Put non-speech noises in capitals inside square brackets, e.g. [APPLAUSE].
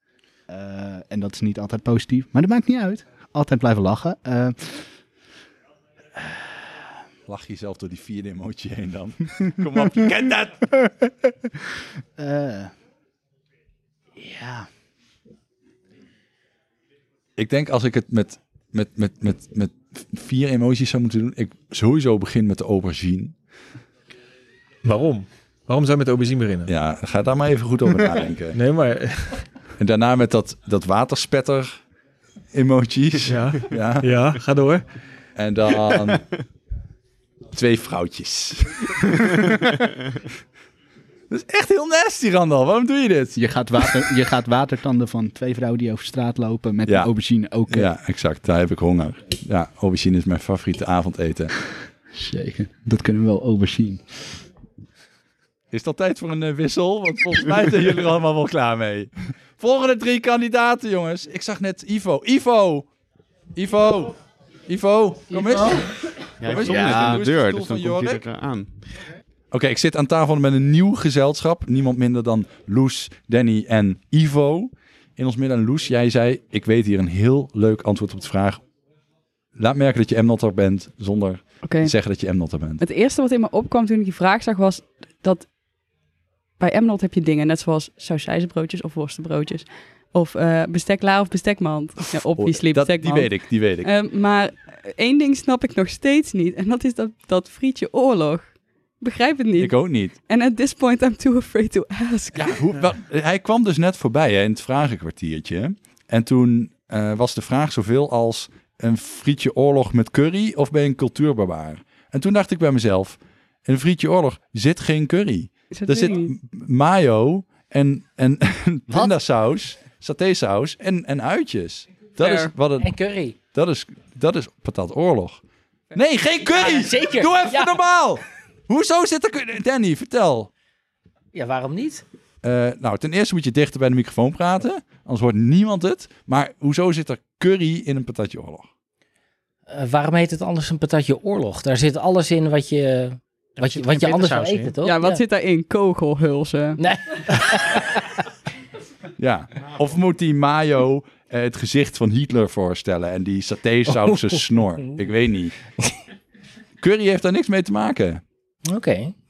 Eh, en dat is niet altijd positief, maar dat maakt niet uit. Altijd blijven lachen. Eh, Lach jezelf door die vierde emotie heen dan. [LAUGHS] Kom op, je kent dat! eh, ja, Ik denk als ik het met, met, met, met, met vier emoties zou moeten doen, ik sowieso begin met de aubergine. Waarom? Waarom zou je met de aubergine beginnen? Ja, ga daar maar even goed over [LAUGHS] nadenken. Nee, maar... [LAUGHS] En daarna met dat, dat waterspetter emoties. Ja, Ja. ja ga door. En dan twee vrouwtjes. Dat is echt heel nasty, Randal. Waarom doe je dit? je gaat, water, je gaat watertanden van twee vrouwen die over straat lopen [LAUGHS] met Ja. een aubergine ook. eh, Ja, exact. Daar heb ik honger. Ja, aubergine is mijn favoriete avondeten. Zeker, dat kunnen we wel aubergine. Is het al tijd voor een eh, wissel? Want volgens mij zijn jullie er allemaal wel klaar mee. Volgende drie kandidaten, jongens. Ik zag net Ivo. Ivo! Ivo! Ivo, kom eens. Oké, Ja, weet ik je, stond net ja. aan de deur, Stoel dus dan van komt hij Jorik. er aan. ik zit aan tafel met een nieuw gezelschap. Niemand minder dan Loes, Danny en Ivo. In ons midden, Loes, jij zei... Ik weet hier een heel leuk antwoord op de vraag. Laat merken dat je M-notter bent zonder Oké. te zeggen dat je M-notter bent. Het eerste wat in me opkwam toen ik die vraag zag was dat bij Emnot heb je dingen net zoals sausijzenbroodjes of worstenbroodjes. Of eh bestekla of bestekmand. Ja, obviously dat, die bestekmand. weet ik, die weet ik. Eh, maar één ding snap ik nog steeds niet. En dat is dat, dat frietje oorlog. Ik Begrijp het niet. ik ook niet. En at this point I'm too afraid to ask. Ja, hoe, wel, hij kwam dus net voorbij hè, in het vragenkwartiertje. En toen eh, was de vraag zoveel als een frietje oorlog met curry of ben je een cultuurbarbaar? En toen dacht ik bij mezelf, in een frietje oorlog zit geen curry. Dus dat Er weet zit ik niet. m- mayo en, en, [LAUGHS] en pindasaus, satésaus en, en uitjes. Dat is, Fair. wat het, En curry. dat, is, dat is patat oorlog. Nee, geen curry! Ja, zeker. Doe even Ja. normaal! Hoezo zit er curry? Danny, vertel. Ja, waarom niet? Eh, nou, ten eerste moet je dichter bij de microfoon praten. Anders hoort niemand het. Maar hoezo zit er curry in een patatje oorlog? Eh, waarom heet het anders een patatje oorlog? Daar zit alles in wat je, wat je, zit wat je geen anders zou bittersaus eten, in. toch? Ja, wat zit daarin? Kogelhulzen. Nee, Ja. Of moet die mayo eh, het gezicht van Hitler voorstellen en die satésaus Oh. zijn snor? Ik weet [LAUGHS] niet. Curry heeft daar niks mee te maken. oké.